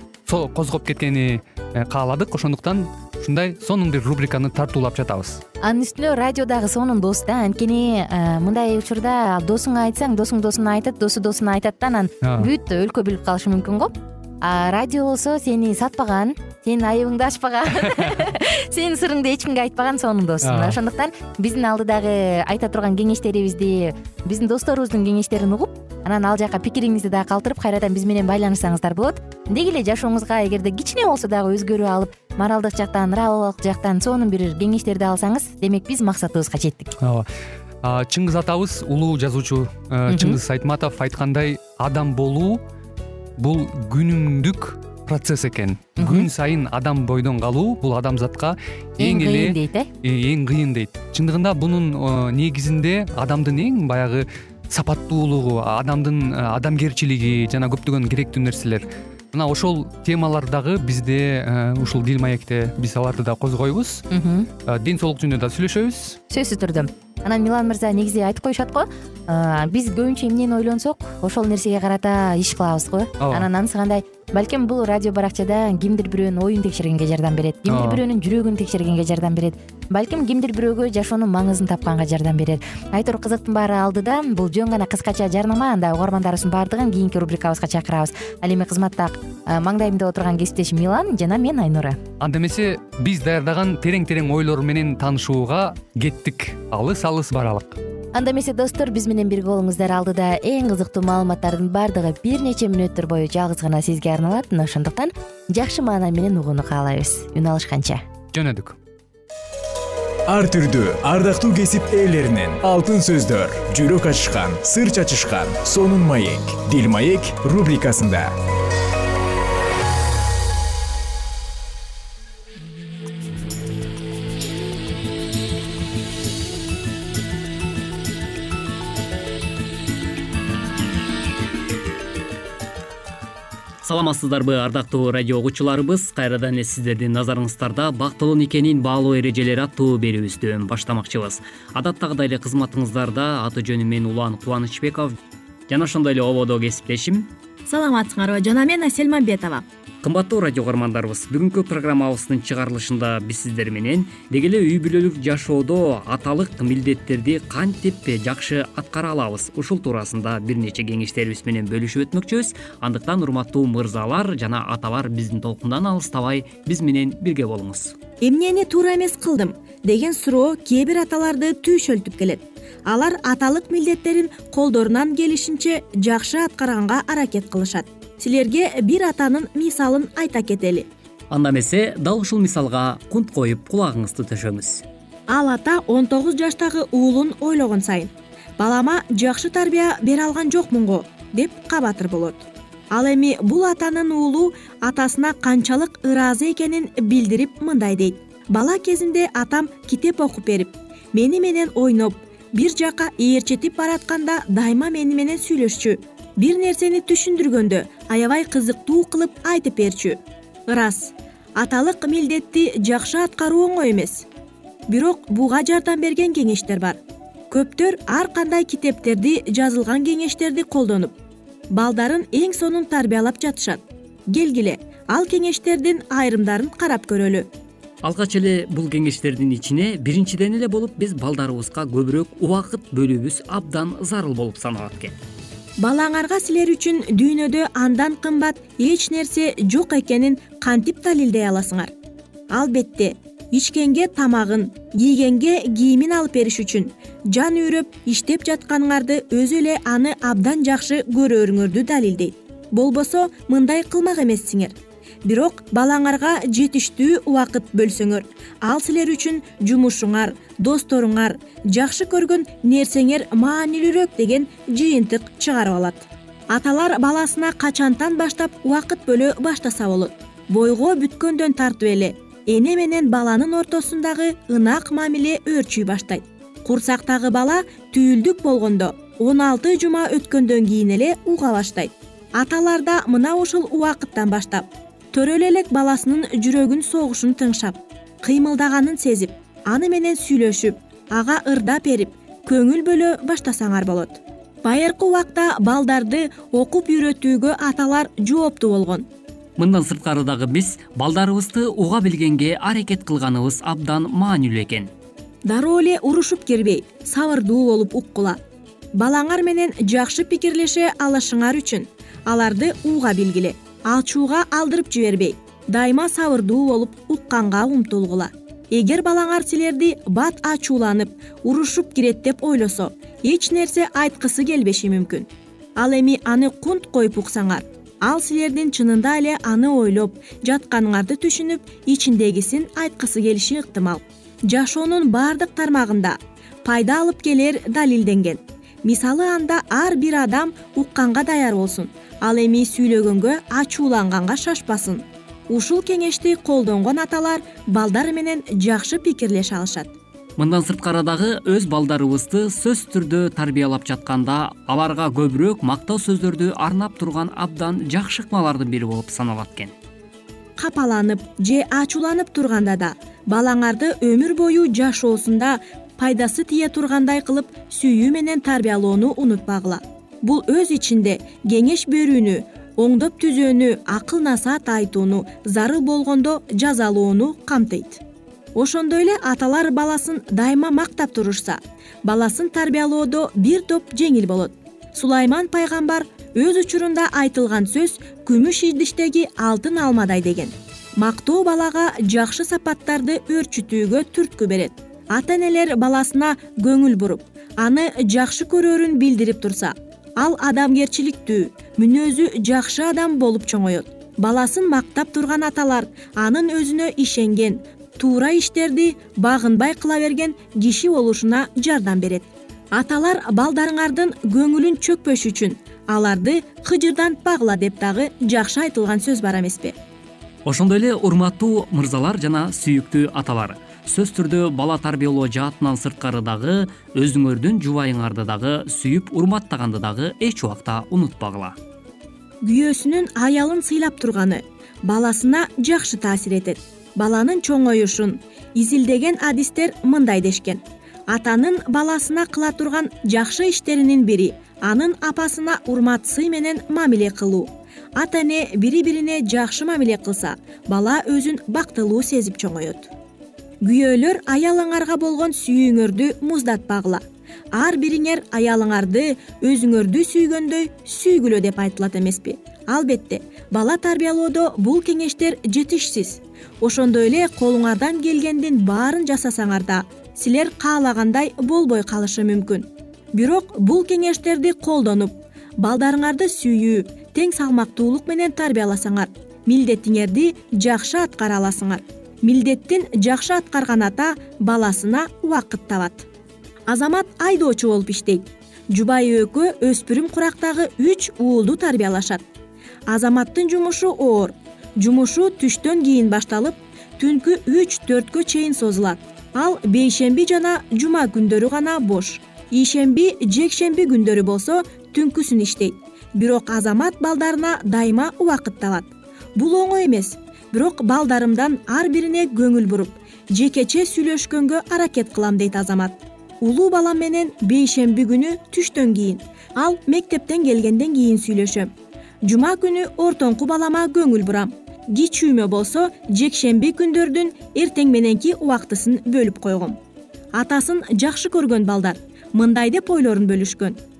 козгоп кеткени э, кааладык. Ошондуктан ушундай сонун бир рубриканы тартуулап жатабыз. Анын үстүнө радио дагы сонун дос да анткени э, мындай учурда досуңа айтсаң досуң досуна айтат досу досуна айтат да анан бүт өлкө билип калышы мүмкүн го. А радио болсо сени сатпаган сенин айыбыңды ачпаган сенин сырыңды эч кимге айтпаган сонун дос ошондуктан биздин алдыдагы айта турган кеңештерибизди биздин досторубуздун кеңештерин угуп анан ал жака пикириңизди дагы калтырып кайрадан биз менен байланышсаңыздар болот. Деги эле жашооңузга эгерде кичине болсо дагы өзгөрүү алып моралдык жактан моралдык жактан сонун бир кеңештерди алсаңыз демек биз максатыбызга жеттик. Ооба. Чыңгыз атабыз улуу жазуучу. Э, чыңгыз айтматов айткандай адам болуу бул күнүмдүк процесс экен. Күн сайын адам бойдон калуу бул адамзатка эң эле кыйын дейт э? э эң кыйын дейт. Чындыгында бунун негизинде адамдын эң баягы сапаттуулугу адамдын э, адамгерчилиги жана көптөгөн керектүү нерселер. Мына ошол темалар дагы бизде э, ушул дил маекте биз аларды да козгойбуз. Ден соолук жөнүндө да сүйлөшөбүз. Сөзсүз түрдө анан милан мырза негизи айтып коюшат го. Биз көбүнчө эмнени ойлонсок? Ошол нерсеге карата иш кылабыз го. Ооба. Анан анысы кандай? Балким бул радио баракчада кимдир бирөөнүн оюн текшергенге жардам берет кимдир бирөөнүн жүрөгүн текшергенге жардам берет. Балким кимдир бирөөгө жашоонун маңызын тапканга жардам берет. Айтор кызыктын баары алдыда бул жөн гана кыскача жарнама анда угармандарыбыздын баардыгын кийинки рубрикабызга чакырабыз. Ал эми кызматта маңдайымда отурган кесиптешим милан жана мен айнура. Анда эмесе биз даярдаган терең терең ойлор менен таанышууга кеттик. Алыс алыс баралык. Анда эмесе достор биз менен бирге болуңуздар. Алдыда эң кызыктуу маалыматтардын баардыгы бир нече мүнөттөр бою жалгыз гана сизге арналат мына ошондуктан жакшы маанай менен угууну каалайбыз. Үн алышканча. Жөнөдүк. Ар түрдүү ардактуу кесип ээлеринен алтын сөздөр жүрөк ачышкан сыр чачышкан сонун маек. Дил маек рубрикасында саламатсыздарбы ардактуу радио угуучуларыбыз. Кайрадан эле сиздердин назарыңыздарда бактылуу никенин баалоо эрежелери аттуу берүүбүздү баштамакчыбыз. Адаттагыдай эле кызматыңыздарда аты жөнүм мен улан кубанычбеков. Жана ошондой эле ободо кесиптешим. Саламатсыңарбы жана мен асель мамбетова кымбаттуу радио угармандарыбыз бүгүнкү программабыздын чыгарылышында биз сиздер менен. Деги эле үй бүлөлүк жашоодо аталык милдеттерди кантип жакшы аткара алабыз. Ушул туурасында бир нече кеңештерибиз менен бөлүшүп өтмөкчүбүз. Андыктан урматтуу мырзалар жана аталар биздин толкундан алыстабай биз менен бирге болуңуз. Эмнени туура эмес кылдым? Деген суроо кээ бир аталарды түйшөлтүп келет. Алар аталык милдеттерин колдорунан келишинче жакшы аткарганга аракет кылышат силерге бир атанын мисалын айта кетели. Анда эмесе дал ушул мисалга кунт коюп кулагыңызды төшөңүз. Ал ата он тогуз жаштагы уулун ойлогон сайын балама жакшы тарбия бере алган жокмун го деп кабатыр болот. Ал эми бул атанын уулу атасына канчалык ыраазы экенин билдирип мындай дейт. Бала кезимде атам китеп окуп берип мени менен ойноп бир жака ээрчитип баратканда дайыма мени менен сүйлөшчү бир нерсени түшүндүргөндө аябай кызыктуу кылып айтып берчү. Ырас аталык милдетти жакшы аткаруу оңой эмес. Бирок буга жардам берген кеңештер бар. Көптөр ар кандай китептерди жазылган кеңештерди колдонуп балдарын эң сонун тарбиялап жатышат. Келгиле ал кеңештердин айрымдарын карап көрөлү. Алгач эле бул кеңештердин ичине биринчиден эле болуп биз балдарыбызга көбүрөөк убакыт бөлүүбүз абдан зарыл болуп саналат экен балаңарга силер үчүн дүйнөдө андан кымбат эч нерсе жок экенин кантип далилдей аласыңар? Албетте ичкенге тамагын кийгенге кийимин алып бериш үчүн жан үйрөп иштеп жатканыңарды өзү эле аны абдан жакшы көрөрүңөрдү далилдейт болбосо мындай кылмак эмессиңер бирок балаңарга жетиштүү убакыт бөлсөңөр. Ал силер үчүн жумушуңар досторуңар жакшы көргөн нерсеңер маанилүүрөөк деген жыйынтык чыгарып алат. Аталар баласына качантан баштап убакыт бөлө баштаса болот. Бойго бүткөндөн тартып эле эне менен баланын ортосундагы ынак мамиле өөрчүй баштайт. Курсактагы бала түйүлдүк болгондо он алты жума өткөндөн кийин эле уга баштайт. Аталар да мына ушул убакыттан баштап төрөлө элек баласынын жүрөгүн согушун тыңшап кыймылдаганын сезип аны менен сүйлөшүп ага ырдап берип көңүл бөлө баштасаңар болот. Байыркы убакта балдарды окуп үйрөтүүгө аталар жооптуу болгон. Мындан сырткары дагы биз балдарыбызды уга билгенге аракет кылганыбыз абдан маанилүү экен. Дароо эле урушуп кирбей сабырдуу болуп уккула. Балаңар менен жакшы пикирлеше алышыңар үчүн аларды уга билгиле ачууга алдырып жибербей дайыма сабырдуу болуп укканга умтулгула. Эгер балаңар силерди бат ачууланып урушуп кирет деп ойлосо эч нерсе айткысы келбеши мүмкүн. Ал эми аны кунт коюп уксаңар ал силердин чынында эле аны ойлоп жатканыңарды түшүнүп ичиндегисин айткысы келиши ыктымал. Жашоонун баардык тармагында пайда алып келер далилденген. Мисалы анда ар бир адам укканга даяр болсун ал эми сүйлөгөнгө ачууланганга шашпасын. Ушул кеңешти колдонгон аталар балдары менен жакшы пикирлеше алышат. Мындан сырткары дагы өз балдарыбызды сөзсүз түрдө тарбиялап жатканда аларга көбүрөөк мактоо сөздөрдү арнап турган абдан жакшы ыкмалардын бири болуп саналат экен. Капаланып же ачууланып турганда да балаңарды өмүр бою жашоосунда пайдасы тие тургандай кылып сүйүү менен тарбиялоону унутпагыла бул өз ичинде кеңеш берүүнү оңдоп түзөөнү акыл насаат айтууну зарыл болгондо жазалоону камтыйт. Ошондой эле аталар баласын дайыма мактап турушса баласын тарбиялоодо бир топ жеңил болот. Сулайман пайгамбар өз учурунда айтылган сөз күмүш идиштеги алтын алмадай деген. Мактоо балага жакшы сапаттарды өөрчүтүүгө түрткү берет. Ата энелер баласына көңүл буруп аны жакшы көрөрүн билдирип турса ал адамгерчиликтүү мүнөзү жакшы адам болуп чоңоет. Баласын мактап турган аталар анын өзүнө ишенген туура иштерди багынбай кыла берген киши болушуна жардам берет. Аталар балдарыңардын көңүлүн чөкпөш үчүн аларды кыжырдантпагыла деп дагы жакшы айтылган сөз бар эмеспи. Ошондой эле урматтуу мырзалар жана сүйүктүү аталар сөзсүз түрдө бала тарбиялоо жаатынан сырткары дагы өзүңөрдүн жубайыңарды дагы сүйүп урматтаганды дагы эч убакта унутпагыла. Күйөөсүнүн аялын сыйлап турганы баласына жакшы таасир этет. Баланын чоңоюшун изилдеген адистер мындай дешкен. Атанын баласына кыла турган жакшы иштеринин бири анын апасына урмат сый менен мамиле кылуу. Ата эне бири бирине жакшы мамиле кылса бала өзүн бактылуу сезип чоңоет күйөөлөр аялыңарга болгон сүйүүңөрдү муздатпагыла. Ар бириңер аялыңарды өзүңөрдү сүйгөндөй сүйгүлө деп айтылат эмеспи. Албетте бала тарбиялоодо бул кеңештер жетишсиз. Ошондой эле колуңардан келгендин баарын жасасаңар да силер каалагандай болбой калышы мүмкүн. Бирок бул кеңештерди колдонуп балдарыңарды сүйүү тең салмактуулук менен тарбияласаңар милдетиңерди жакшы аткара аласыңар милдеттин жакшы аткарган ата баласына убакыт табат азамат айдоочу болуп иштейт. Жубайы экөө өспүрүм курактагы үч уулду тарбиялашат. Азаматтын жумушу оор. Жумушу түштөн кийин башталып түнкү үч төрткө чейин созулат. Ал бейшемби жана жума күндөрү гана бош. Ишемби жекшемби күндөрү болсо түнкүсүн иштейт. Бирок азамат балдарына дайыма убакыт табат бул оңой эмес бирок балдарымдан ар бирине көңүл буруп жекече сүйлөшкөнгө аракет кылам дейт азамат. Улуу балам менен бейшемби күнү түштөн кийин ал мектептен келгенден кийин сүйлөшөм. Жума күнү ортоңку балама көңүл бурам. Кичүүмө болсо жекшемби күндөрдүн эртең мененки убактысын бөлүп койгом. Атасын жакшы көргөн балдар мындай деп ойлорун бөлүшкөн.